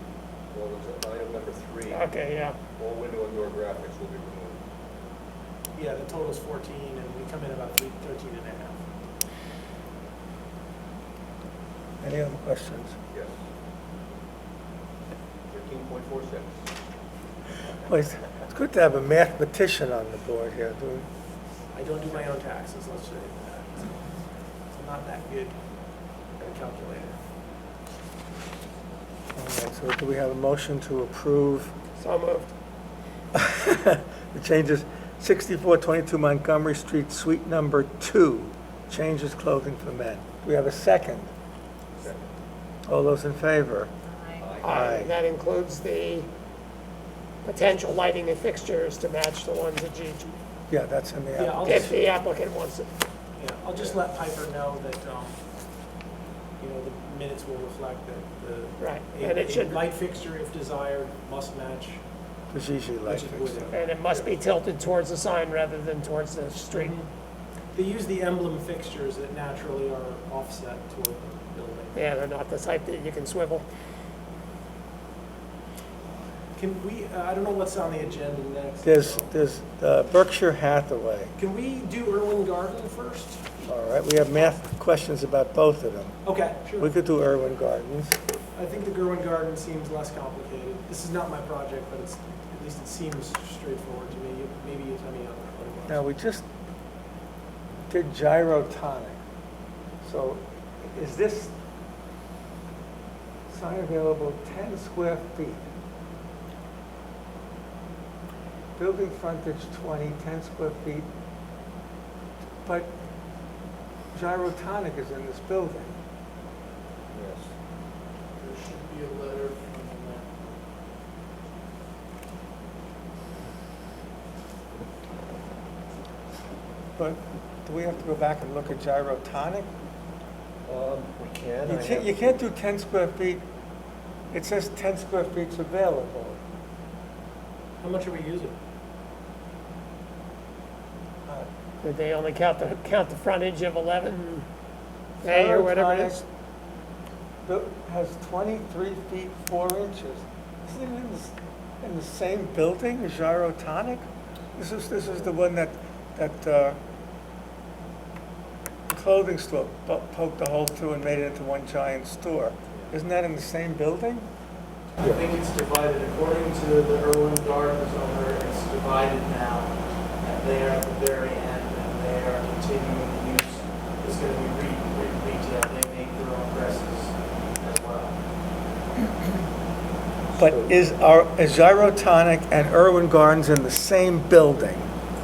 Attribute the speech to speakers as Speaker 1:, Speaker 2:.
Speaker 1: Well, it's item number three,
Speaker 2: Okay, yeah.
Speaker 1: all window and door graphics will be removed.
Speaker 3: Yeah, the total's 14, and we come in about three- 13 and a half.
Speaker 4: Any other questions?
Speaker 1: Yes. Thirteen point four six.
Speaker 4: Well, it's, it's good to have a mathematician on the board here, doing,
Speaker 3: I don't do my own taxes, let's say that. I'm not that good at calculating.
Speaker 4: all right, so do we have a motion to approve
Speaker 2: So moved.
Speaker 4: the changes, sixty-four twenty-two Montgomery Street, suite number two, changes clothing for men. Do we have a second?
Speaker 1: Second.
Speaker 4: All those in favor? Aye.
Speaker 2: And that includes the potential lighting and fixtures to match the ones that you,
Speaker 4: Yeah, that's in the,
Speaker 3: Yeah,
Speaker 4: app.
Speaker 3: I'll
Speaker 2: if
Speaker 3: just,
Speaker 2: the applicant wants it.
Speaker 3: yeah, I'll just let Piper know that, um, you know, the minutes will reflect that the.
Speaker 2: Right,
Speaker 3: a-
Speaker 2: and it
Speaker 3: a
Speaker 2: should-
Speaker 3: Light fixture, if desired, must match,
Speaker 4: there's usually light
Speaker 3: which it would.
Speaker 4: fixture.
Speaker 2: And it must be tilted towards the sign rather than towards the street.
Speaker 3: Mhm. They use the emblem fixtures that naturally are offset toward the building.
Speaker 2: Yeah, they're not the type that you can swivel.
Speaker 3: Can we, uh, I don't know what's on the agenda next.
Speaker 4: There's,
Speaker 3: so-
Speaker 4: there's uh, Berkshire Hathaway,
Speaker 3: Can we do Irwin Garden first?
Speaker 4: all right, we have math questions about both of them.
Speaker 3: Okay,
Speaker 4: We
Speaker 3: sure.
Speaker 4: could do Irwin Gardens,
Speaker 3: I think the Gerwin Garden seems less complicated. This is not my project, but it's, at least it seems straightforward to me. You- Maybe you tell me otherwise.
Speaker 4: now, we just did gyrotonic, so is this sign available ten square feet? Building frontage 20, 10 square feet, but gyrotonic is in this building.
Speaker 1: Yes.
Speaker 3: There should be a letter from
Speaker 4: But do we have to go back and look at gyrotonic?
Speaker 1: Um, we can.
Speaker 4: You can't, you can't do 10 square feet, it says 10 square feet's available.
Speaker 3: that. How much are we using?
Speaker 4: Uh,
Speaker 2: Did they only count the, count the frontage of 11 A or whatever it is?
Speaker 4: Gyrotonic bu- Has 23 feet 4 inches. Isn't it in the, s- in the same building as gyrotonic? This is, this is the one that, that uh, clothing store po- poked a hole through and made it into one giant store. Isn't that in the same building?
Speaker 5: I think it's divided, according to the Irwin Gardens owner, it's divided now. And they are at the very end, and they are continuing the use. It's going to be re, re, retail, they make their own dresses as well.
Speaker 4: But is our, is Gyrotonic and Irwin Gardens in the same building?